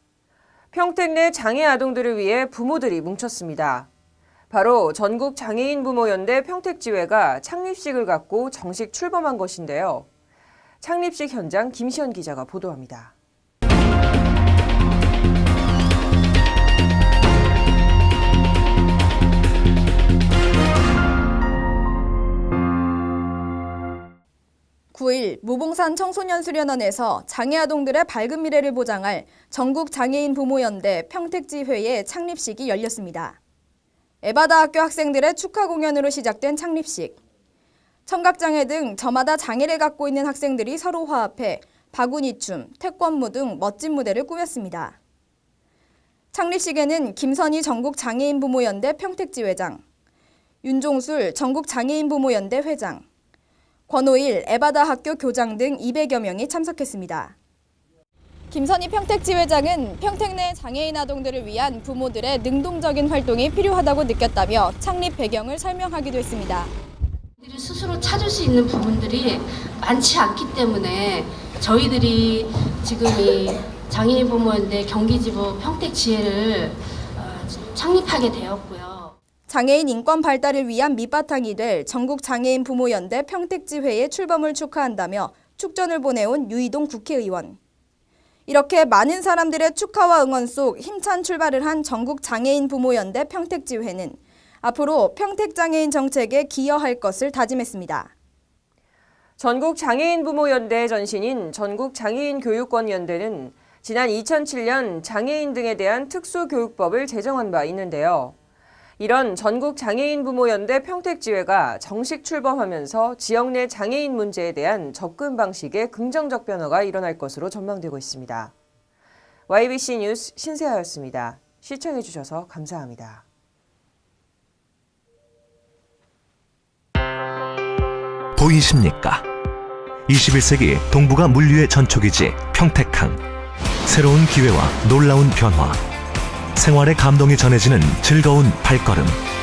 평택 내 장애 아동들을 위해 부모들이 뭉쳤습니다. 바로 전국 장애인 부모연대 평택지회가 창립식을 갖고 정식 출범한 것인데요. 창립식 현장 김시현 기자가 보도합니다. 구일 무봉산 청소년 수련원에서 장애아동들의 밝은 미래를 보장할 전국 장애인 부모연대 평택지회의 창립식이 열렸습니다. 에바다 학교 학생들의 축하 공연으로 시작된 창립식. 청각장애 등 저마다 장애를 갖고 있는 학생들이 서로 화합해 바구니춤, 태권무 등 멋진 무대를 꾸몄습니다. 창립식에는 김선희 전국 장애인 부모연대 평택지회장, 윤종술 전국 장애인 부모연대 회장, 권오일 에바다 학교 교장 등 200여 명이 참석했습니다. 김선희 평택지 회장은 평택 내 장애인 아동들을 위한 부모들의 능동적인 활동이 필요하다고 느꼈다며 창립 배경을 설명하기도 했습니다. 들이 스스로 찾을 수 있는 부분들이 많지 않기 때문에 저희들이 지금 이 장애인 부모연대 경기지부 평택지회를 어, 창립하게 되었고요. 장애인 인권 발달을 위한 밑바탕이 될 전국 장애인 부모연대 평택지회의 출범을 축하한다며 축전을 보내온 유이동 국회의원. 이렇게 많은 사람들의 축하와 응원 속 힘찬 출발을 한 전국 장애인 부모연대 평택지회는 앞으로 평택장애인 정책에 기여할 것을 다짐했습니다. 전국 장애인 부모연대의 전신인 전국 장애인 교육권 연대는 지난 2007년 장애인 등에 대한 특수교육법을 제정한 바 있는데요. 이런 전국 장애인 부모연대 평택지회가 정식 출범하면서 지역 내 장애인 문제에 대한 접근 방식에 긍정적 변화가 일어날 것으로 전망되고 있습니다. YBC 뉴스 신세아였습니다. 시청해주셔서 감사합니다. 보이십니까? 21세기 동북아 물류의 전초기지 평택항. 새로운 기회와 놀라운 변화. 생활의 감동이 전해지는 즐거운 발걸음.